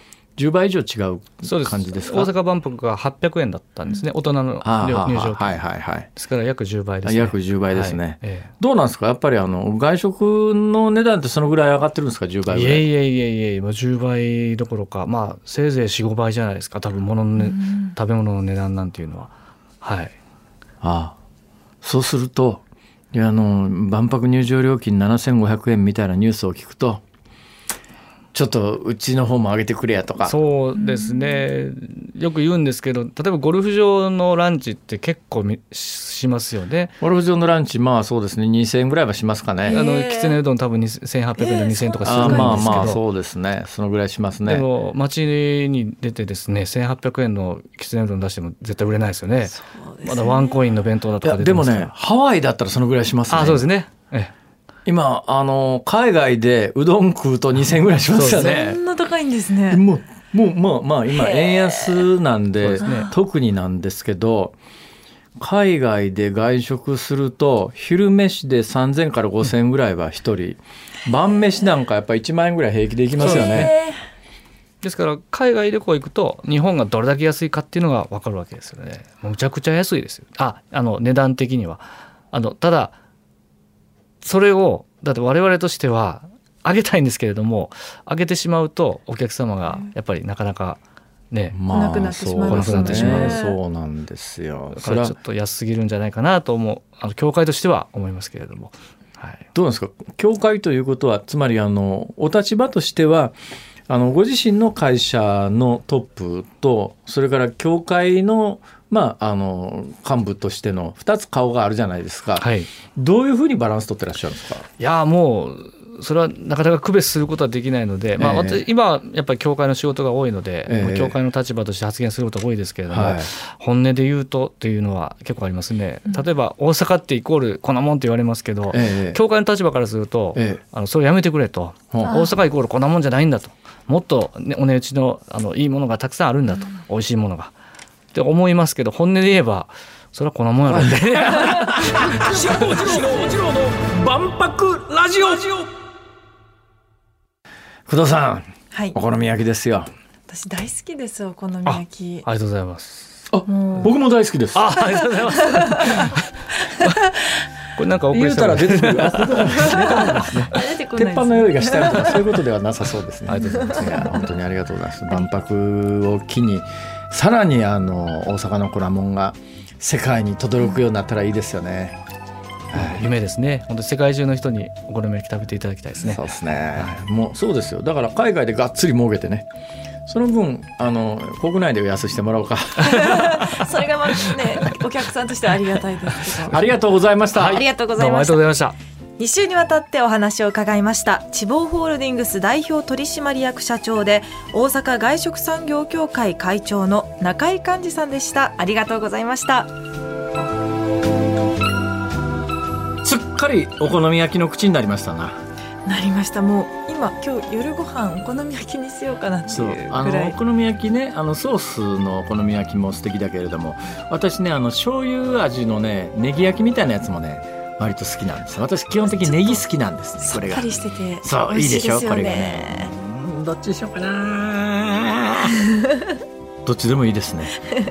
10倍以上違そううです感じですか大阪万博が800円だったんですね大人のああ料入は場あ券はいはいはい。ですから約10倍ですね約10倍ですね。はいえどうなんですかやっぱりあの外食の値段ってそのぐらい上がってるんですか10え倍いぐらえい。いえいえいえもう10倍どころかまあせいぜい45倍じゃないですか多分物の、ね食べ物の値段なんていうのははいああそうするといやあの万博入場料金7500円みたいなニュースを聞くとちょっとうちの方も上げてくれやとか。そうですねよく言うんですけど例えばゴルフ場のランチって結構みししますよねゴルフ場のランチまあそうですね2000円ぐらいはしますかあね。のへえきつねうどん多分1800円で2000円とかすあるあんですけど、まあまあそうですねそのぐらいしますでね。も街に出てですね1800円のきつねうどん出しても絶対売れないですよねそうまだワンコインの弁当だいとやか出でてまもすからねハワイだったらそのぐらいしますね。あそうですねえ今あの海外でうどん食うと2000円ぐらいしますよね。そんな高いんですね もうもうまあまあ今円安なんそうでですね特になんですけど海外で外食すると昼飯で3,000から5,000円ぐらいは1人晩飯なんかやっぱ1万円ぐらい平気でいきますよね。へえですから海外旅行行くと日本がどれだけ安いかっていうのが分かるわけですよねもうむちゃくちゃ安いですよああの値段的にはあのただそれをだって我々としては上げたいんですけれども上げてしまうとお客様がやっぱりなかなかねなくなってしまいますそうなよねってしまうそうなんですよ。だそかれらはちょっと安すぎるんじゃないかなと思うあの教会としては思いますけれども、はい、どうなんですか教会ということはつまりあのお立場としてはあのご自身の会社のトップとそれから教会の,、まあ、あの幹部としての2つ顔があるじゃないですか、はい、いどういうふうにバランス取ってらっしゃるんですかやもうそれはなかなか区別することはできないので、まえあ、え私今はやっぱり教会の仕事が多いので、ええ教会の立場として発言することが多いですけれども、はい本音で言うとというのは結構ありますね。例えば大阪ってイコールこんなもんって言われますけど、ええ教会の立場からすると、ええあのそれやめてくれとほうあ大阪イコールこんなもんじゃないんだともっと、ね、お値打ちのあのいいものがたくさんあるんだと、美味しいものがって思いますけど本音で言えばそれはこんなもんやろって 万博ラジオ工藤さんはいお。好み焼きですよ私大好きですお好み焼き。ありがとうございますあもう僕も大好きですあありがとうござい ますこれなんか遅言れうてたたららあり出てくるああ出てこないで鉄す板の用意がしてあるとかそういうことではなさそうです ね。ありがとうごいや本当にありがとうございます。万博を機にさらにあの大阪のコラモンが世界に轟くようになったらいいですよね。夢ですね本当世界中の人にお好み焼き食べていただきたいですねそうですね。もうそうですよ。だから海外でがっつり儲けてね。その分あの国内でお安してもらおうか。 それがまあねお客さんとしてはありがたいですけど。 ありがとうございました。ありがとうござどういもあまりがしたとうございました2週にわたってお話を伺いました地方ホールディングス代表取締役社長で大阪外食産業協会会長の中井幹二さんでしたありがとうございましたすっかりお好み焼きの口になりましたな。なりましたもう今今日夜ご飯お好み焼きにしようかなっていそううくあのらおい好み焼きねあのソースのお好み焼きも素敵だけれども私ねあの醤油味のねネギ焼きみたいなやつもね割と好きなんです私基本的にネギ好きなんですねさこっれがぱりしててそう美いい味でしいしでょすよこれがねねうーんどっちにしようかな どっちでもいいですね